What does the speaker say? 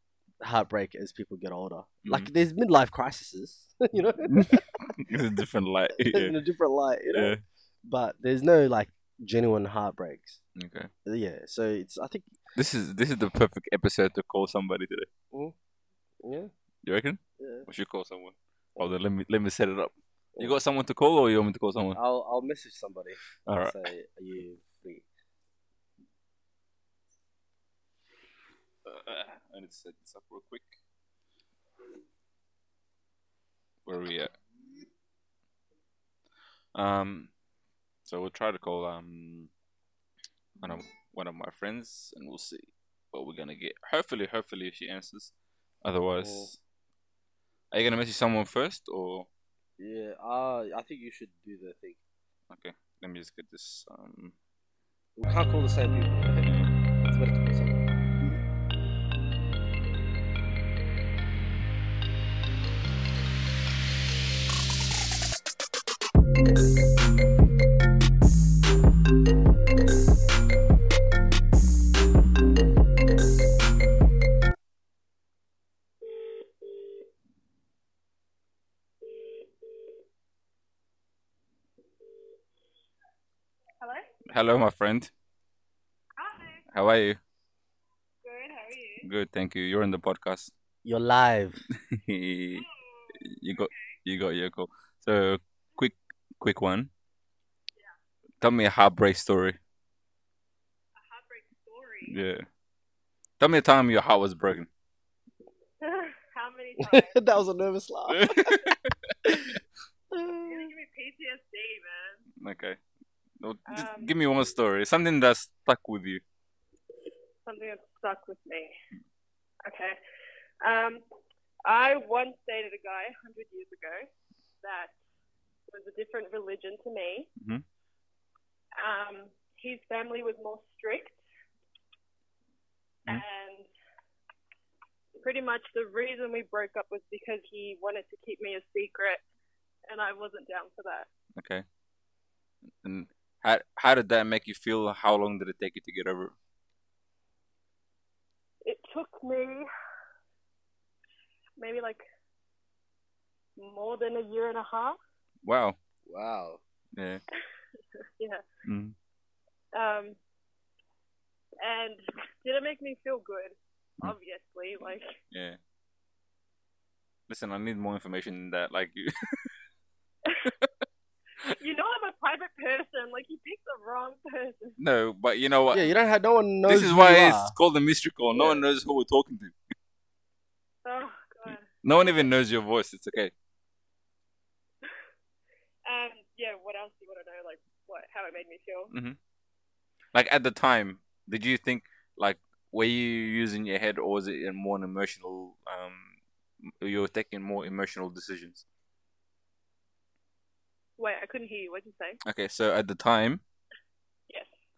heartbreak as people get older. Mm-hmm. Like there's midlife crises, you know, it's a different light. Yeah. in a different light, you know. yeah. but there's no like genuine heartbreaks. Okay. Yeah, so it's I think This is this is the perfect episode to call somebody today. yeah, You reckon? yeah. We should call someone. Hold on. Let me let me set it up. You got someone to call, or you want me to call someone? I'll I'll message somebody. All right. Say, are you free? Uh, I need to set this up real quick. Where are we at? Um, so we'll try to call um one of one of my friends, and we'll see what we're gonna get. Hopefully, hopefully she answers. Otherwise, are you gonna message someone first, or Yeah, uh, I think you should do the thing. okay? Let me just get this. Um, We can't call the same people. It's better to call someone. Hello? hello, my friend. Hi. How are you? Good, how are you? Good, thank you. You're on the podcast. You're live. you got you got your call. So quick quick one. Tell me a heartbreak story. A heartbreak story. Yeah. Tell me a time your heart was broken. um, that was a nervous laugh. You're gonna give me PTSD, man. okay. Well, just Um, give me one story. Something that stuck with you. Something that stuck with me. Okay. Um, I once dated a guy 100 years ago that was a different religion to me. Mhm. Um, his family was more strict. Mhm. And pretty much the reason we broke up was because he wanted to keep me a secret, and I wasn't down for that. Okay. And how how did that make you feel? How long did it take you to get over? it? it took me maybe like more than a year and a half. Wow. wow. Yeah. Yeah. Mm. Um, and did it make me feel good? Mm. Obviously, like Yeah. Listen, I need more information than that. Like you. you know, I'm a private person. Like you picked the wrong person. No, but you know what? Yeah, you don't have. No one knows. this is who why you it's are. called a mystery call. No Yeah. one knows who we're talking to. Oh god. No one even knows your voice. It's okay. Um, yeah. What else do you want to know? Like what? How it made me feel? Mm-hmm. Like at the time, did you think like were you using your head or was it a more an emotional? Um, you were taking more emotional decisions. Wait, I couldn't hear you. What did you say? Okay, so at the time, Yes.